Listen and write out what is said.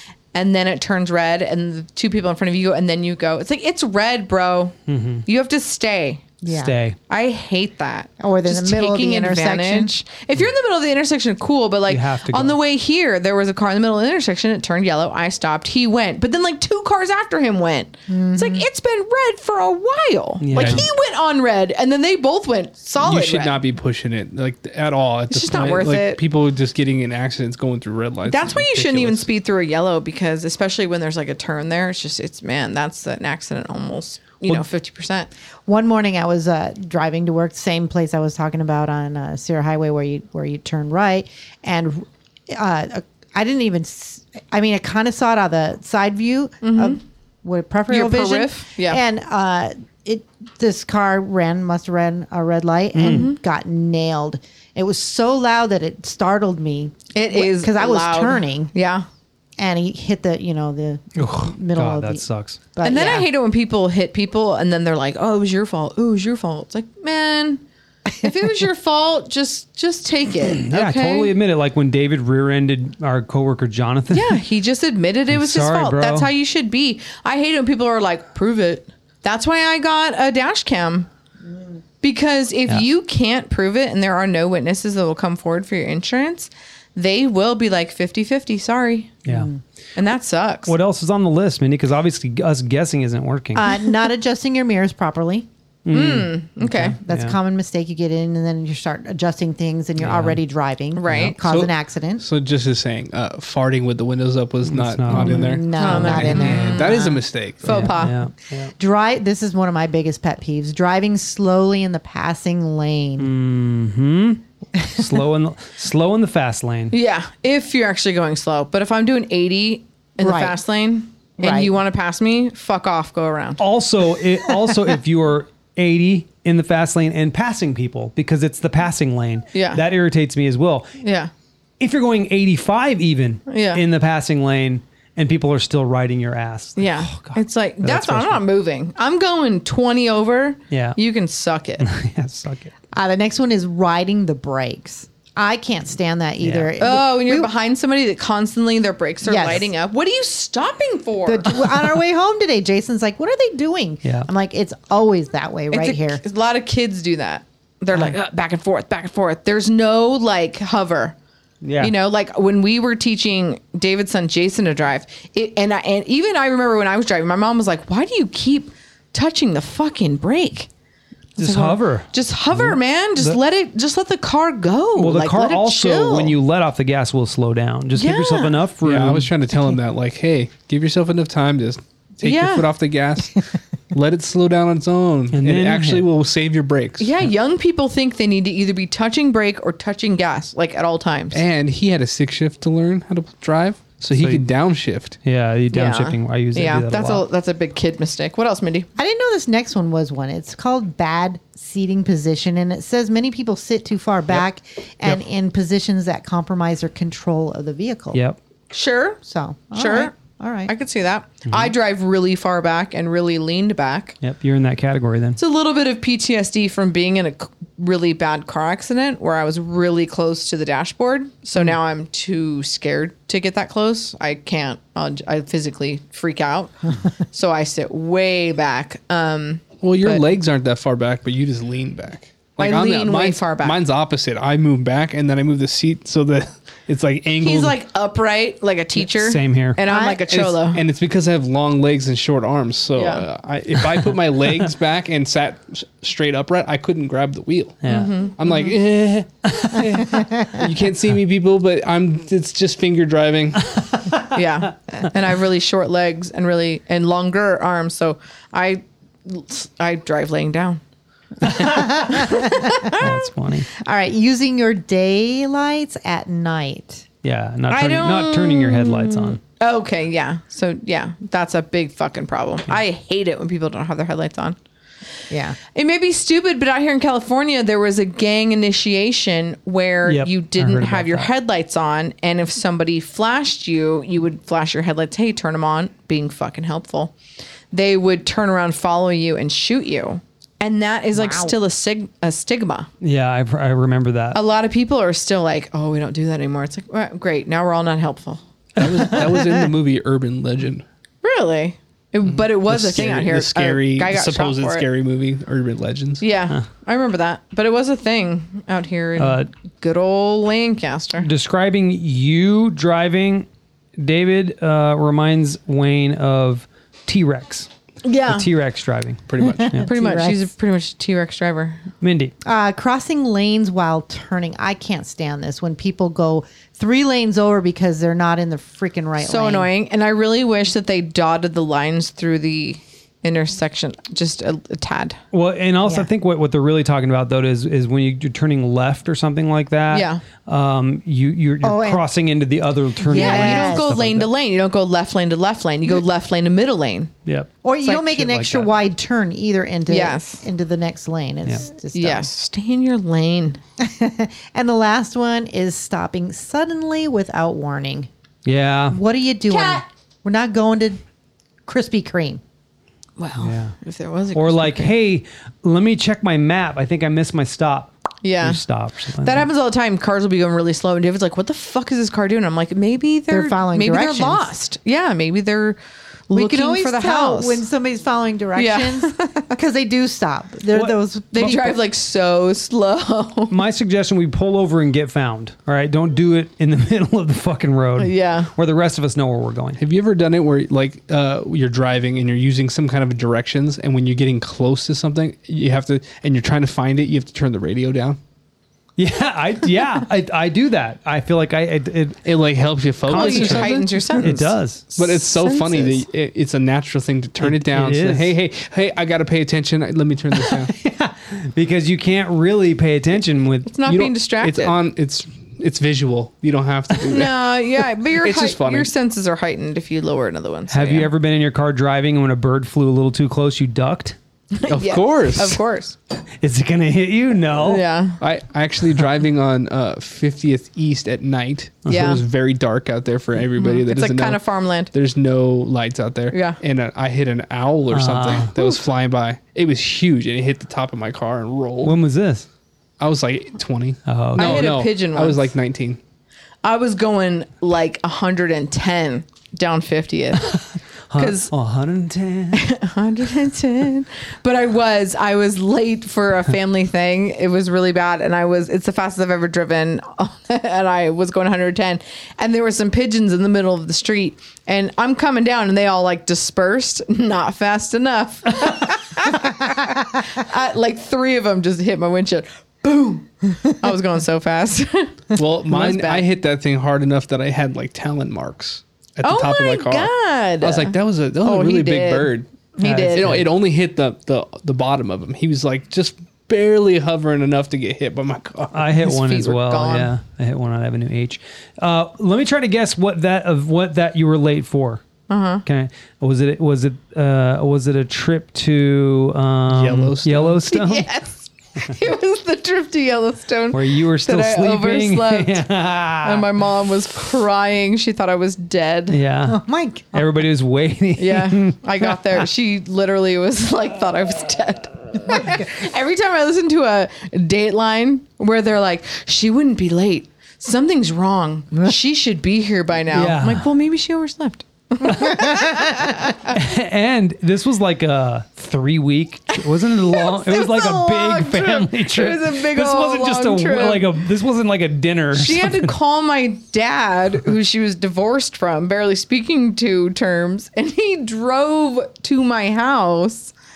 and then it turns red and the two people in front of you and then you go. It's like, it's red, bro. Mm-hmm. You have to stay. Yeah. Stay. I hate that. Or they're in the middle of the intersection. If you're in the middle of the intersection, cool. But like You have to on go. the way here, there was a car in the middle of the intersection. It turned yellow. I stopped. He Mm-hmm. went. But then like two cars after him went. It's like it's been red for a while. Like he went went on red, and then they both went solid. you should red. not be pushing it like at all. At It's this just not point. worth Like, it. People just getting in accidents going through red lights. That's is why you shouldn't even ridiculous. speed through a yellow because, especially when there's like a turn there, it's just it's man, that's an accident almost. You know, fifty percent. One morning, I was uh, driving to work, same place I was talking about on uh, Sierra Highway, where you where you turn right, and uh, I didn't even. s- I mean, I kind of saw it on the side view of what peripheral Mm-hmm. Your vision. periph, yeah. and uh, it this car ran must have ran a red light and got nailed. It was so loud that it startled me. It Wh- is I was loud. turning, Yeah, and he hit the you know the Ugh, middle God, of that the, sucks. but and then I yeah. hate it when people hit people and then they're like, "Oh, it was your fault. Oh, it was your fault." It's like, man, if it was your fault, just just take it. Yeah, okay? totally admit it. Like when David rear-ended our coworker Jonathan. Yeah, he just admitted it was sorry, his fault. bro. That's how you should be. I hate it when people are like, prove it. That's why I got a dash cam. Because if Yeah. you can't prove it and there are no witnesses that will come forward for your insurance, they will be like 50 50, sorry. Yeah. And that sucks. What else is on the list, Mindy? Because obviously us guessing isn't working. uh, not adjusting your mirrors properly. okay. That's Yeah. a common mistake you get in, and then you start adjusting things, and you're already driving, Right. Yeah. Cause So- an accident. So just as saying, uh, farting with the windows up was not not not, on in there. No, not in there. That is a mistake. Faux pas. yeah. yeah. Drive. This is one of my biggest pet peeves: driving slowly in the passing Mm. lane. slow in the, slow in the fast lane. Yeah, if you're actually going slow. But if I'm doing 80 in Right. the fast lane and Right. you want to pass me, fuck off, go around. Oh. Also, it, also if you are 80 in the fast lane and passing people because it's the passing lane. Yeah. That irritates me as well. Yeah. If you're going 85 even Yeah. in the passing lane and people are still riding your ass. like, Yeah. oh, God. it's like, that's, I'm frustrating. not moving. I'm going 20 over. Yeah. You can suck it. Yeah, suck it. Uh, the next one is riding the brakes. I can't stand that either. Oh, and you're behind somebody that constantly their brakes are Yes. lighting up. What are you stopping for? The- on our way home today, Jason's like, "What are they doing?" Yeah. I'm like, "It's always that way, It's right a- here." A lot of kids do that. They're like "Uh, back and forth, back and forth. There's no like hover. Yeah. You know, like when we were teaching David's son Jason to drive, it, and I, and even I remember when I was driving, my mom was like, "Why do you keep touching the fucking brake? Just Well, hover. Just hover, man. Just the- let it. Just let the car go. Well, the Like, car let it also, chill." when you let off the gas, will slow down. Just give yourself Yeah. enough room. Yeah, I was trying to tell him that, like, hey, give yourself enough time. Just take Yeah. your foot off the gas, let it slow down on its own, and, then- it actually will save your brakes. yeah, young people think they need to either be touching brake or touching gas, like at all times. And he had a six shift to learn how to drive, so he So you- could downshift. yeah, you downshifting. I use it. Yeah, do that that's a a, lot. that's a big kid mistake. What else, Mindy? I didn't know this next one was one. It's called bad seating position, and it says many people sit too far back and in positions that compromise their control of the vehicle. Yep. Sure, So all sure, right, all right. I could see that. Mm-hmm. I drive really far back and really leaned back. Yep. You're in that category then. It's a little bit of PTSD from being in a c- really bad car accident where I was really close to the dashboard. So now I'm too scared to get that close. I can't. I'll, j- I physically freak out. so I sit way back. Um, Well, your But- legs aren't that far back, but you just lean back. I I'm lean way mine's- far back. Mine's opposite. I move back, and then I move the seat so that it's like angled. he's like upright, like a teacher. Same here. And I'm I- like a And it's- cholo. And it's, because I have long legs and short arms. So Yeah. uh, I, if I put my legs back and sat s- straight upright, I couldn't grab the wheel. Yeah. Mm-hmm. I'm like, eh, eh." you can't see me, people, but I'm. It's just finger driving. yeah and i have really short legs and really and longer arms so i i drive laying down That's funny. all right. Using your daylights at night. Yeah. Not I turning, not turning your headlights on. okay yeah so yeah that's a big fucking problem i hate it when people don't have their headlights on Yeah. it may be stupid but out here in california there was a gang initiation where Yep, I you heard didn't about have your that. headlights on and if somebody flashed you you would flash your headlights hey turn them on being fucking helpful they would turn around follow you and shoot you and that is like Wow. still a, sig- a stigma Yeah. I, I remember that. a lot of people are still like, oh, we don't do that anymore. It's like, well, great, now we're all not helpful. That was, that was in the movie Urban Legend. Really? It- but it was The a thing out scary- here. The scary, A guy the got shot supposed for it. scary movie Urban Legends. Yeah, I remember that. But it was a thing out here in Uh, good old Lancaster. Describing you driving, David uh, reminds Wayne of T Rex. Yeah. a T-Rex driving. pretty much. Pretty much. T-Rex. She's a, pretty much a T Rex driver. Mindy, Uh, crossing lanes while turning. I can't stand this when people go three lanes over because they're not in the freaking right So lane. annoying. And I really wish that they dotted the lines through the intersection just a, a tad. Well, and also Yeah. I think what, what they're really talking about though is is when you- you're turning left or something like that. Yeah. Um, you you're, you're Oh, and- crossing into the other turning. Yeah, lane you Yes. and don't stuff go like lane to that. lane. You don't go left lane to left lane. You go left lane to middle lane. Yep. Or you like don't make shit an like extra that. wide turn either into Yes. into the next lane. It's Yeah. just dumb. Yes, stay in your lane. And the last one is stopping suddenly without warning. Yeah. What are you doing? Cat. We're not going to Krispy Kreme. Well, if there was a Or Krispy like, Kreme. hey, let me check my map. I think I missed my stop. Yeah. You stop. or something. That happens all the time. Cars will be going really slow, and David's like, "What the fuck is this car doing?" I'm like, "Maybe they're, They're following Maybe directions. they're lost. Yeah, maybe they're looking for the house. when somebody's following directions because they do stop. They're What- those they drive like so slow. My suggestion: we pull over and get found. All right, don't do it in the middle of the fucking road. Yeah. Where the rest of us know where we're going. Have you ever done it where like uh, you're driving and you're using some kind of directions, and when you're getting close to something, you have to, and you're trying to find it, you have to turn the radio down. Yeah. I yeah. I, I do that. I feel like I it, it, It like helps you Oh, focus. you or something. heightens your sentence. it does. But it's so funny Senses. that it, it's a natural thing to turn it, down. it so, is. hey, hey, hey! I gotta pay attention. Let me turn this down. because you can't really pay attention with It's not You being don't- It's distracted. on. It's it's visual. You don't have to do that. No, yeah, but your It's height- just funny. your senses are heightened if you lower another one. so Have you yeah. ever been in your car driving and when a bird flew a little too close, you ducked? Of Yeah, course. Oh. Of course. Is it going to hit you? No. Yeah. I I actually driving on uh, 50th East at night. So Yeah. Mm-hmm. it was very dark out there for everybody that It's like doesn't kind know. of farmland. There's no lights out there. Yeah. And uh, I hit an owl or something that was flying by. It was huge and it hit the top of my car and rolled. When was this? I was like 20. Oh, okay. I hit a pigeon I was like once. 19. I was going like 110 down 50th. Because Oh, 110. 110. But I was, I was late for a family thing. It was really bad. And I was, it's the fastest I've ever driven. and I was going 110. And there were some pigeons in the middle of the street. And I'm coming down and they all like dispersed, not fast enough. I, like three of them just hit my windshield. Boom. I was going so fast. Well, mine, bad. I hit that thing hard enough that I had like talon marks at the Oh top of my my car. God. I was like, that was a, that was Oh, a he really big did. bird. He Uh, did. You know, it only hit the, the, the bottom of him. He was like just barely hovering enough to get hit by my car. I hit His one feet as were well. gone. Yeah. I hit one on Avenue H. Uh, let me try to guess what that of what that you were late for. Uh-huh. Okay. Was it was it uh, was it a trip to um, Yellowstone? Yellowstone? yes. It was the trip to Yellowstone. Where you were still I sleeping. overslept. yeah. and my mom was crying. She thought I was dead. Ah. Yeah. oh my god. Everybody was waiting. Yeah, I got there. She literally was like, thought I was dead. Every time I listen to a Dateline where they're like, she wouldn't be late. Something's wrong. She should be here by now. Yeah. I'm like, well, maybe she overslept. and this was like a three week wasn't it a long it was, was like a a, long big trip. family It trip was a big this ol' wasn't just long a trip. like a this wasn't like a dinner or She had to call my dad, who she was divorced from, barely speaking to terms, and he drove to my house